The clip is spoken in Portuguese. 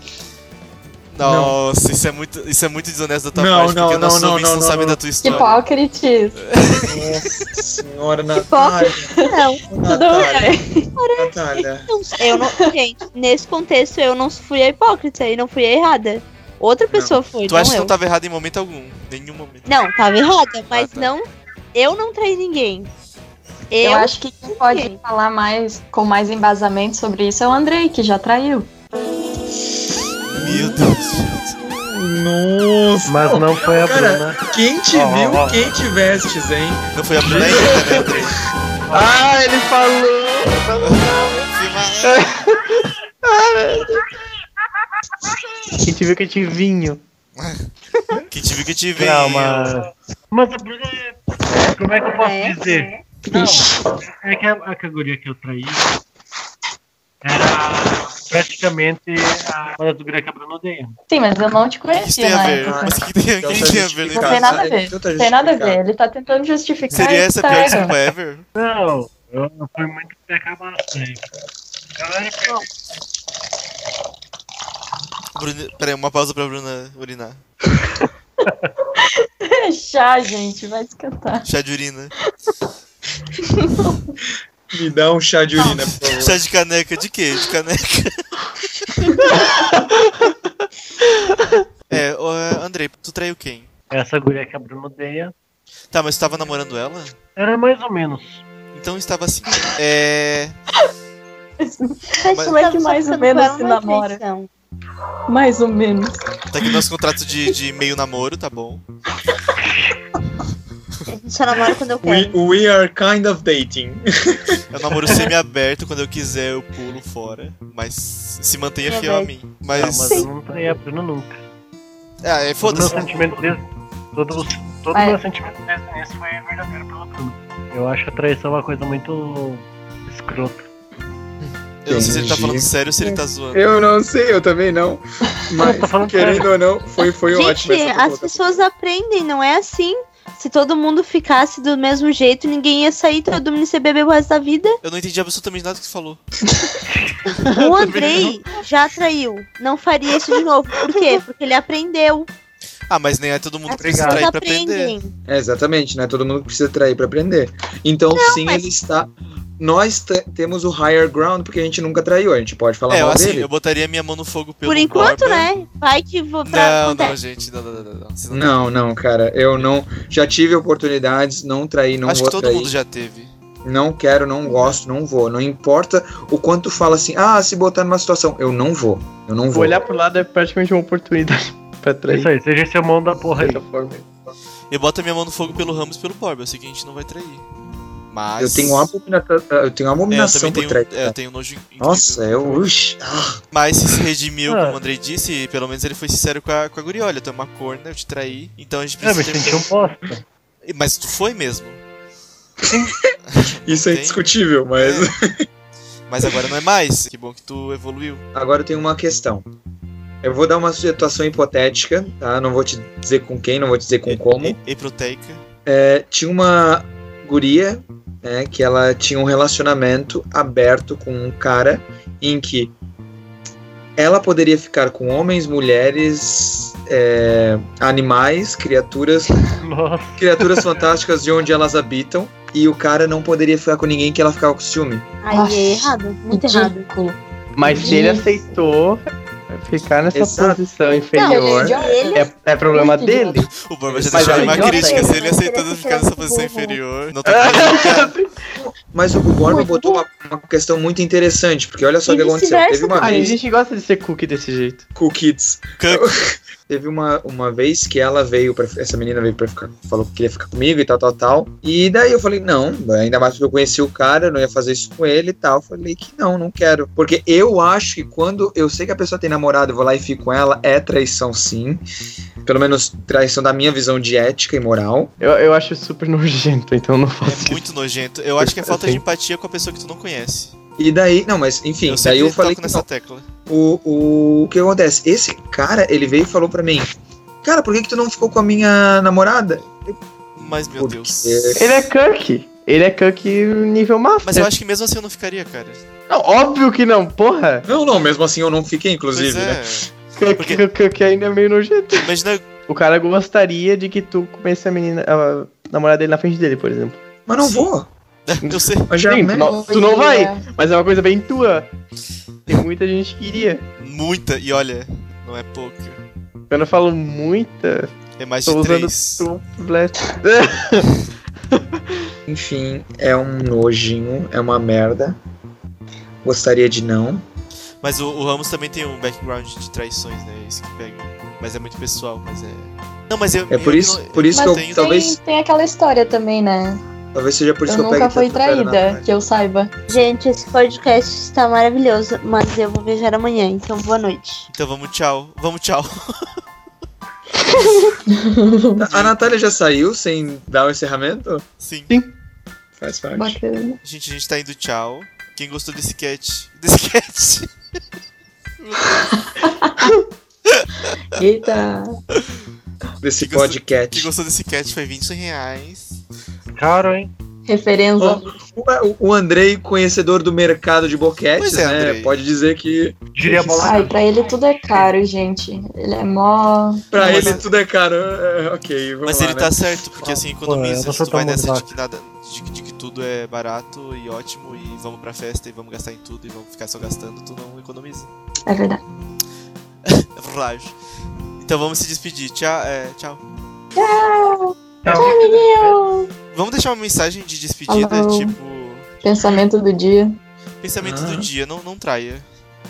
Nossa, isso é muito, isso é muito desonesto da tua Não, parte, não, porque não, nossos não, ouvintes não, não, não. sabem da tua história. Tipo, Hipócrites. Nossa senhora, Pipoca. Natália. Não, Natália, Natália. eu não. Gente, nesse contexto eu não fui a hipócrita e não fui a errada. Outra pessoa foi. Tu acha que eu. não tá- tava errado em momento algum? Nenhum momento. Não, tava errada, mas Ah, tá. não. Eu não traí ninguém. Eu, Eu, acho que quem pode falar mais com mais embasamento sobre isso é o Andrei, que já traiu. Meu Deus. gente. Nossa. Mas não foi a Cara, Bruna. Quem te Ó, viu, ó, ó. quem te vestes, hein? Não foi a Bruna ainda, né, Andrei? Ah, ele falou! Quem te viu que te vinho. Que tive que te ver. Calma. Mas a Bruna é. Como é que eu posso É. dizer? Não, é que a, a categoria que eu traí era praticamente a uma das gurias que a Bruna odeia. Sim, mas eu não te O que isso conhecia tem a na ver? época. Mas o que tem, o Então que tá tem a ver? né? Não é tem nada a ver. Então tá Não tem nada a ver, justificado. ele tá tentando justificar. Seria e essa a tá pior errando. desculpa ever? Não, Eu, eu fui muito pecar bastante. Galera, Bruna... Peraí, uma pausa pra Bruna urinar. Chá, gente, vai esquentar. Chá de urina. Me dá um chá de urina, por favor. Chá de caneca de quê? De caneca. é, ô, é, Andrei, tu traiu quem? essa guria que a Bruna odeia Tá, mas tu tava namorando ela? era mais ou menos. Então estava assim. É. Como tá é que mais ou menos se namora? então. Mais ou menos. Tá aqui nosso contrato de, de meio namoro, tá bom. A gente só namora quando eu We, quero. we are kind of dating. É um namoro semi-aberto, quando eu quiser eu pulo fora. Mas se mantenha fiel a mim. Tá, Mas. mas eu não traí a Bruna nunca. Ah, é Todo meu foda-se. sentimento desde. Todo, todo Ah, é. meu sentimento desde o início foi verdadeiro pela Bruna. Eu acho a traição é uma coisa muito escrota. Eu não sei se ele tá Entendi. falando sério ou se ele tá zoando. Eu não sei, eu também não. Tá Mas, falando querendo ou não, foi, foi Gente, ótimo essa as colocação. pessoas aprendem, não é assim. Se todo mundo ficasse do mesmo jeito, ninguém ia sair, todo mundo ia ser bebê o resto da vida. Eu não entendi absolutamente nada que você falou. O Andrei já traiu. Não faria isso de novo. Por quê? Porque ele aprendeu. Ah, mas nem é todo mundo As que precisa Obrigado. pessoas trair pra aprender. aprendem. É, exatamente, né? Todo mundo precisa trair pra aprender. Então, sim, mas- ele está. Nós te- temos o higher ground porque a gente nunca traiu. A gente pode falar É, eu, mal assim, dele. eu botaria minha mão no fogo pelo Por enquanto, Borba. né? Vai que vou pra. Não, não, acontece. gente, não, não, não, não. não. Vocês não- Não, não, cara. Eu não. Já tive oportunidades, não traí, não Acho vou que todo trair. mundo já teve. Não quero, não gosto, não vou. Não importa o quanto fala assim, ah, se botar numa situação, eu não vou. Eu não vou. Olhar pro lado é praticamente uma oportunidade pra É isso trair. aí, seja seu mão da porra aí. Dessa forma. Eu boto a minha mão no fogo pelo Ramos e pelo Borba. Eu sei que a gente não vai trair. Mas. Eu tenho uma abominação, eh, eu tenho uma É, eu abominação também por tenho, trás. é, eu tenho nojo incrível. Nossa, é, eu. Uxi, ah, Mas se se redimiu, Ah. É. como o Andrei disse, pelo menos ele foi sincero com a, com a guri. Olha, tu é uma corna, eu te traí, então a É, gente Eu me precisa... senti um bosta. ter... Mas tu foi mesmo. isso é Tem. indiscutível, mas. É. Mas agora não é mais. Que bom que tu evoluiu. Agora eu tenho uma questão. Eu vou dar uma situação hipotética, tá? Não vou te dizer com quem, não vou te dizer com como. E, e proteica. É, tinha uma guria, né, que ela tinha um relacionamento aberto com um cara em que ela poderia ficar com homens, mulheres, é, animais, criaturas, Nossa, criaturas fantásticas de onde elas habitam, e o cara não poderia ficar com ninguém que ela ficava com ciúme. Aí Nossa. é errado, muito errado. Ridículo. Mas se ele Isso. aceitou ficar nessa Exato. posição Não, inferior, ele é idiota. Ele é, é problema Muito idiota. dele. O Borba já Mas deixou olha, uma eu crítica. sei, Se ele mas aceitando ele ficar fica nessa posição burro. inferior... Não tá Mas o Borba botou uma, uma questão muito interessante, porque olha só o que E aconteceu. Teve vice-versa uma Ah, a vez gente gosta de ser cookie desse jeito. Cool Kids. Cuck. Teve uma, uma vez que ela veio, pra, essa menina veio pra ficar, falou que queria ficar comigo e tal, tal, tal. E daí eu falei, não, ainda mais porque eu conheci o cara, eu não ia fazer isso com ele e tal. Eu Falei que não, não quero. Porque eu acho que quando eu sei que a pessoa tem namorado, eu vou lá e fico com ela, é traição sim. Pelo menos traição da minha visão de ética e moral. Eu, eu acho super nojento, então não faço É muito nojento. Eu acho que é falta de Sim. empatia com a pessoa que tu não conhece. E daí, não, mas enfim, eu sempre daí eu falei toco que nessa não. tecla. O, o, o que acontece? Esse cara, ele veio e falou pra mim, cara, por que, que tu não ficou com a minha namorada? Mas, meu Porque- Deus. Ele é Kirk. Ele é Kirk nível máximo. Mas eu acho que mesmo assim eu não ficaria, cara. Não, óbvio que não, porra. Não, não, mesmo assim eu não fiquei, inclusive, Pois é. né? Kirk, Porque- Kirk- Kirk ainda é meio nojento. Imagina O cara gostaria de que tu comesse a menina, a namorada dele na frente dele, por exemplo. Mas não Sim. vou. Eu sei. Mas já Sim, né? não- tu não vai, mas é uma coisa bem tua. Tem muita gente que iria. Muita. E olha, não é pouca. Quando eu falo muita, É mais Tô de usando três. tu bless. Enfim, é um nojinho, é uma merda. Gostaria de não. Mas o, o Ramos também tem um background de traições, né? Isso que pega. Mas é muito pessoal, mas é. Não, mas eu. É por eu isso, não- por isso que eu Mas tenho- talvez, Tem, tem aquela história também, né? talvez seja por isso eu que eu pegue nunca fui tanto pedra na traída, frente. que eu saiba. Gente, esse podcast está maravilhoso, mas eu vou viajar amanhã, então boa noite. Então vamos tchau. Vamos tchau. A Natália já saiu sem dar o encerramento? Sim. Faz parte. Bacana. Gente, a gente tá indo tchau. Quem gostou desse cat? Desse cat? Eita. Desse Que gosto- podcast. Quem gostou desse cat foi 20 reais. caro, hein? Referenza. Oh, O- O Andrei, conhecedor do mercado de boquetes, Pois é, né, Andrei. pode dizer que Diria Ai, bola. pra ele tudo é caro, gente. Ele é mó. pra mó- ele tudo é caro. É, ok, vamos Mas lá, ele né? tá certo, porque assim, Pô, eu economiza, vou se tu vai soltar um nessa de monte que nada, de, que- de que tudo é barato e ótimo, e vamos pra festa e vamos gastar em tudo e vamos ficar só gastando, tu não economiza. É verdade. É verdade. Então vamos se despedir. Tchau, é, tchau. Vamos deixar uma mensagem de despedida, Falou. tipo. Pensamento do dia. Pensamento Ah. do dia, não, não traia.